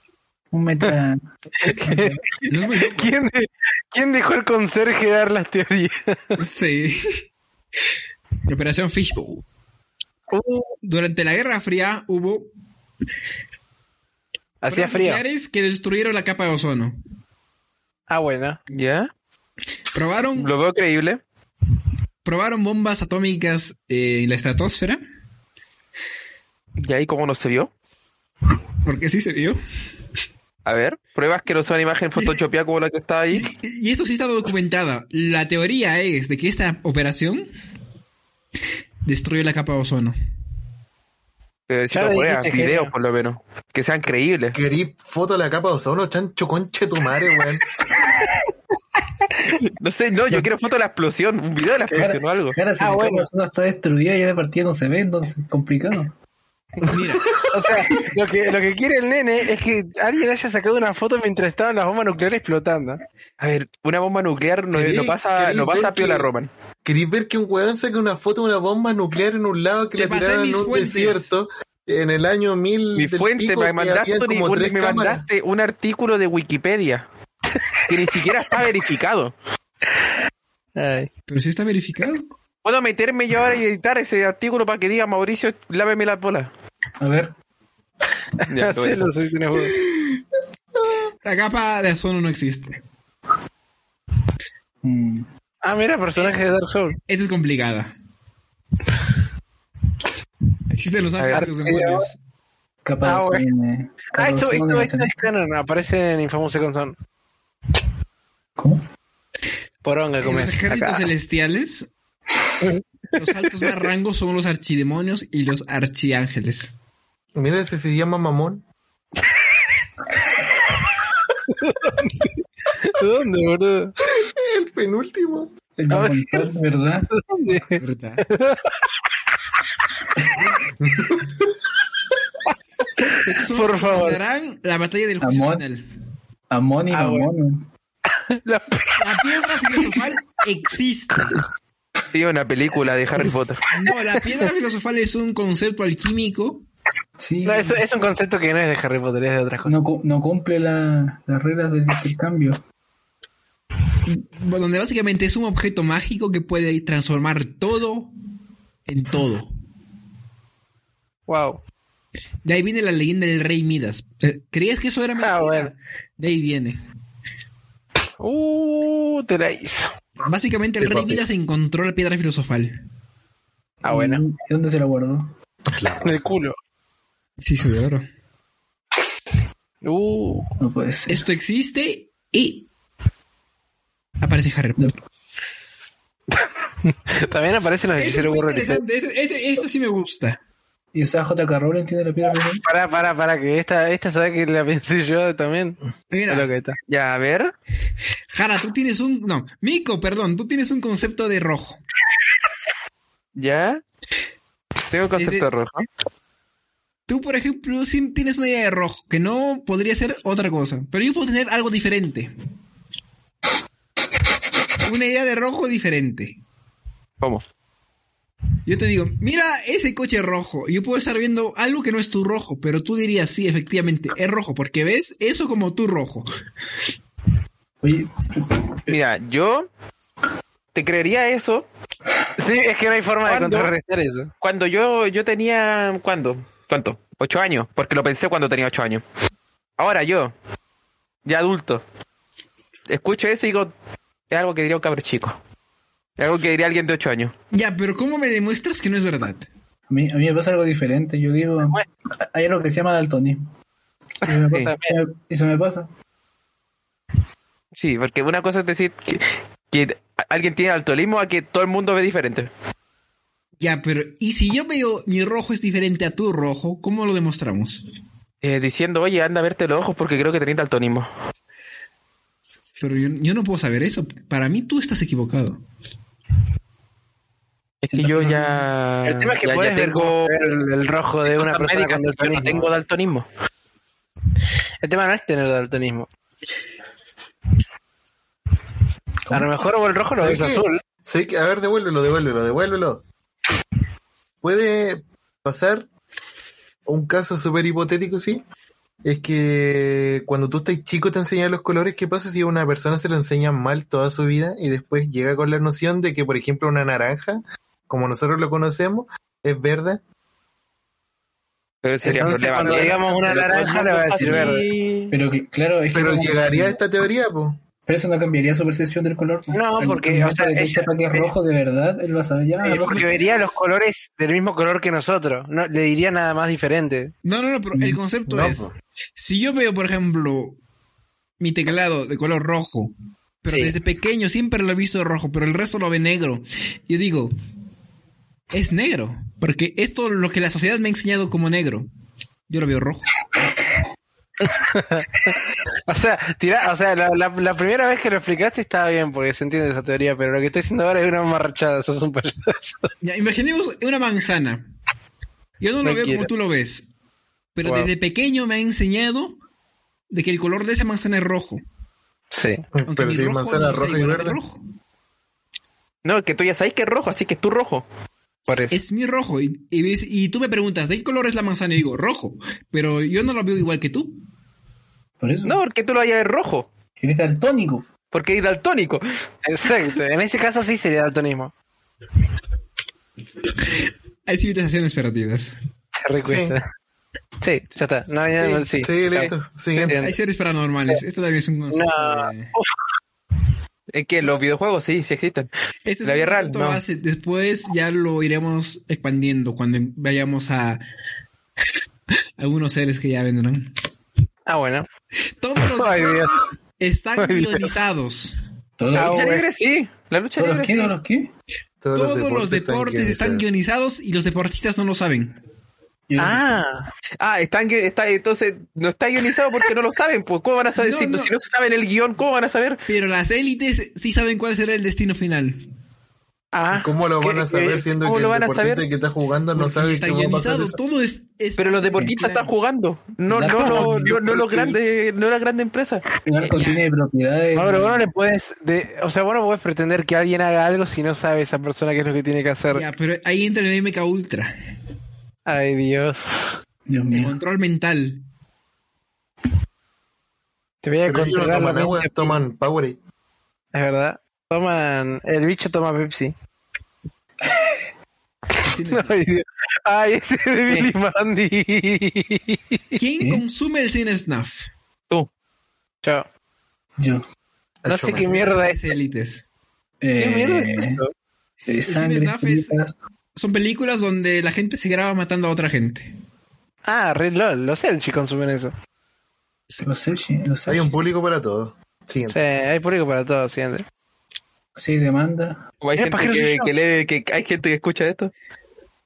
Un meta. No es muy loco. ¿Quién, de- ¿Quién dejó el conserje dar las teorías? Sí. Operación Fishbowl. Durante la Guerra Fría hubo Hacía pruebas frío. nucleares que destruyeron la capa de ozono. Ah, bueno. ¿Ya? Probaron, Lo veo creíble. probaron bombas atómicas eh, en la estratosfera, ¿Y ahí cómo no se vio? porque sí se vio. A ver. Pruebas que no sea una imagen photoshopeada como la que está ahí. Y esto sí está documentada. La teoría es de que esta operación destruyó la capa de ozono. Pero necesito Claro, poner dijiste videos, genio. por lo menos. Que sean creíbles. ¿Querí foto de la capa de ozono, chancho conche tu madre, weón? No sé, no, yo quiero foto de la explosión. Un video de la explosión o algo. Cara, si Ah, la bueno. bueno. está destruida y ya de partida no se ve, entonces complicado. Mira, O sea, lo que, lo que quiere el nene es que alguien haya sacado una foto mientras estaban las bombas nucleares explotando. A ver, una bomba nuclear no, Querí- no pasa, querí no pasa ver a piola que- Roman. ¿Querí ver que un weón saque una foto de una bomba nuclear en un lado que Te la pasé tiraron en mis un fuentes. desierto en el año 1000? Mi del fuente, pico, me que mandaste, habían un, como un- tres me cámaras? mandaste un artículo de Wikipedia que ni siquiera está verificado. Ay. pero sí está verificado. Puedo meterme yo ahora y editar ese artículo para que diga Mauricio, láveme la bola. A ver, Ya, lo voy a Hacelo, si tienes huevo. La capa de ozono no existe. mm, Ah, mira, personaje de Dark Souls. Esta es complicada. Existen los ángeles de los demonios. capaz. Ah, bueno. eh, Ah, Carlos, esto, ¿cómo esto, no esto me es canon. Aparece en Infamous Second Son. ¿Cómo? Poronga, En como los es. ejércitos Acá. celestiales, los altos más rangos son los archidemonios y los archiángeles. Mira ese se llama mamón. ¿Dónde, boludo? El penúltimo. El A ver. Mamontal, ¿verdad? ¿Dónde? ¿Verdad? Estos son Por los que favor. mandarán la batalla del juicio Amor. final. Amón y Ah, bueno. Mamón. La La piedra filosofal existe. Sí, una película de Harry Potter. No, la piedra filosofal es un concepto alquímico Sí, No, no, eso es un concepto que no es de Harry Potter, es de otras cosas. cu- no cumple la- las reglas del intercambio. Bueno, Donde básicamente es un objeto mágico que puede transformar todo en todo. Wow. De ahí viene la leyenda del rey Midas. Eh, ¿Creías que eso era mentira? Ah, bueno. De ahí viene. Uh, te la hizo. Básicamente el Sí, rey papi. Midas encontró la piedra filosofal. Ah, bueno. ¿Y dónde se lo guardó? En el culo. Sí, sí, de oro. Uh. No puede ser. Esto existe y aparece Harry Potter. También aparecen los Ese hechiceros fue burrones. interesante. Ese, ese- esta sí me gusta. ¿Y usaba J.K. Rowling tiene la piedra filosofal? Pará, pará, pará, que esta, esta sabe que la pensé yo también. Es lo Mira, que está. Ya, a ver. Jara, tú tienes un... No, Miko, perdón, tú tienes un concepto de rojo. Ya. Tengo Ese- concepto rojo. Tú, por ejemplo, sí tienes una idea de rojo, que no podría ser otra cosa. Pero yo puedo tener algo diferente. Una idea de rojo diferente. ¿Cómo? Yo te digo, mira ese coche rojo. Y Yo puedo estar viendo algo que no es tu rojo, pero tú dirías, sí, efectivamente, es rojo, porque ves eso como tu rojo. Oye, Eh, Mira, yo te creería eso Sí, es que no hay forma de ¿Cuándo? contrarrestar eso. cuando yo, yo tenía. ¿Cuándo? ¿Cuánto? ¿Ocho años? Porque lo pensé cuando tenía ocho años. Ahora yo, ya adulto, escucho eso y digo: es algo que diría un cabro chico. Es algo que diría alguien de ocho años. Ya, pero ¿cómo me demuestras que no es verdad? a mí, a mí me pasa algo diferente. Yo digo, hay algo que se llama daltonismo. Y se me Sí. pasa. Y se me pasa. Sí, porque una cosa es decir que, que alguien tiene altolismo a que todo el mundo ve diferente. Ya, pero ¿y si yo veo mi rojo es diferente a tu rojo? ¿Cómo lo demostramos? Eh, diciendo, oye, anda a verte los ojos porque creo que tenés daltonismo. Pero yo, yo no puedo saber eso. Para mí tú estás equivocado. Es que yo ya. El tema es que ya, ya puedes ver tengo. cómo ver el, el rojo de una cosas persona médicas, con yo no daltonismo. tengo daltonismo. El tema no es tener daltonismo. A lo mejor o el rojo lo ¿Sabes ves qué? azul. Sí, que- a ver, devuélvelo, devuélvelo, devuélvelo. Puede pasar un caso súper hipotético, sí. Es que cuando tú estás chico te enseñan los colores. ¿Qué pasa si a una persona se le enseña mal toda su vida y después llega con la noción de que, por ejemplo, una naranja, como nosotros lo conocemos, es verde? Pero sería Entonces, problema cuando mío. digamos una Pero naranja, le voy a decir verde. Pero cl- claro, es que Pero como- llegaría a esta teoría, pues. pero eso no cambiaría su percepción del color. No, El- porque, el o momento sea, de que él ella- sepa que es rojo de verdad, él va a saber ya. rojo. Porque vería los colores del mismo color que nosotros. No, le diría nada más diferente. No, no, no, pero Mm, el concepto No, es... pues. po. Si yo veo, por ejemplo, mi teclado de color rojo, pero Sí. desde pequeño siempre lo he visto rojo, pero el resto lo ve negro, yo digo, es negro, porque esto lo que la sociedad me ha enseñado como negro, yo lo veo rojo. O sea, tira, o sea la, la- la primera vez que lo explicaste estaba bien porque se entiende esa teoría, pero lo que estoy diciendo ahora es una marrachada, sos un payaso. Ya, imaginemos una manzana. Yo no lo veo Tranquila. como tú lo ves, pero Wow. desde pequeño me ha enseñado de que el color de esa manzana es rojo. Sí. aunque Mm, Pero mi si rojo manzana no sea roja y igual al verde. rojo. No, que tú ya sabes que es rojo, así que es tu rojo. Por eso. es mi rojo. Y, y me dice- y tú me preguntas, ¿de qué color es la manzana? Y digo, rojo. Pero yo no lo veo igual que tú. Por eso. No, porque tú lo vayas a ver rojo. Él es daltónico. Porque es daltónico. Exacto. En ese caso sí sería daltonismo. Hay civilizaciones perdidas. Se recuesta. Sí. ya está. No, ya, no, sí. Sí, Chao. listo. Siguiente. Hay seres paranormales. Esto también es un concepto. No. de- Uf, Es que los videojuegos sí, sí existen. Este es La un vida real, concepto no. base. Después ya lo iremos expandiendo cuando vayamos a algunos seres que ya vendrán. Ah, bueno. Todos los Ay, Dios. están Ay, Dios. guionizados. Todos La Ah, lucha bueno. libre sí. La lucha ¿Todos libre los qué? sí. ¿Todos los qué? Todos los deportes están guionizados y los deportistas no lo saben. Yo- Ah, Ah, están, gui- está, entonces no está guionizado porque no lo saben. Pues, ¿Cómo van a saber? No, si, no. si no se saben el guión, ¿cómo van a saber? Pero las élites sí saben cuál será el destino final. ah. ¿Cómo lo van a ¿Qué- saber qué- siendo cómo que lo el van a deportista saber? que está jugando no Porque sabe está qué va a pasar guionizado, eso? todo es, es Pero los plan. deportistas están jugando. No, no, no, no, no, los grandes, no las grandes empresas. El arco tiene propiedades. Ahora, vos no le puedes, de, o sea, vos no puedes pretender que alguien haga algo si no sabe esa persona qué es lo que tiene que hacer. Ya, pero ahí entra el MK Ultra. Ay, Dios. Dios El mío. control mental. Te voy a Pero ellos no controlar la toman agua, mente, toman Powerade. Es verdad. Toman. El bicho toma Pepsi. Ay, Dios. Ay, ese de Billy Mandy. ¿Quién ¿Eh? consume el cine snuff? Chao. Yo. No sé qué mierda es. Las élites. ¿Qué Eh, mierda es esto? eh, sangre, Snaf es- tripas. Son películas donde la gente se graba matando a otra gente. Ah, Red LOL. Los Elchi consumen eso. Los sushi, los sushi. Hay un público para todo. Siguiente. Sí, hay público para todo, siguiente. Sí, demanda. ¿O hay Mira, gente pajero que, bicho. que lee, que hay gente que escucha esto?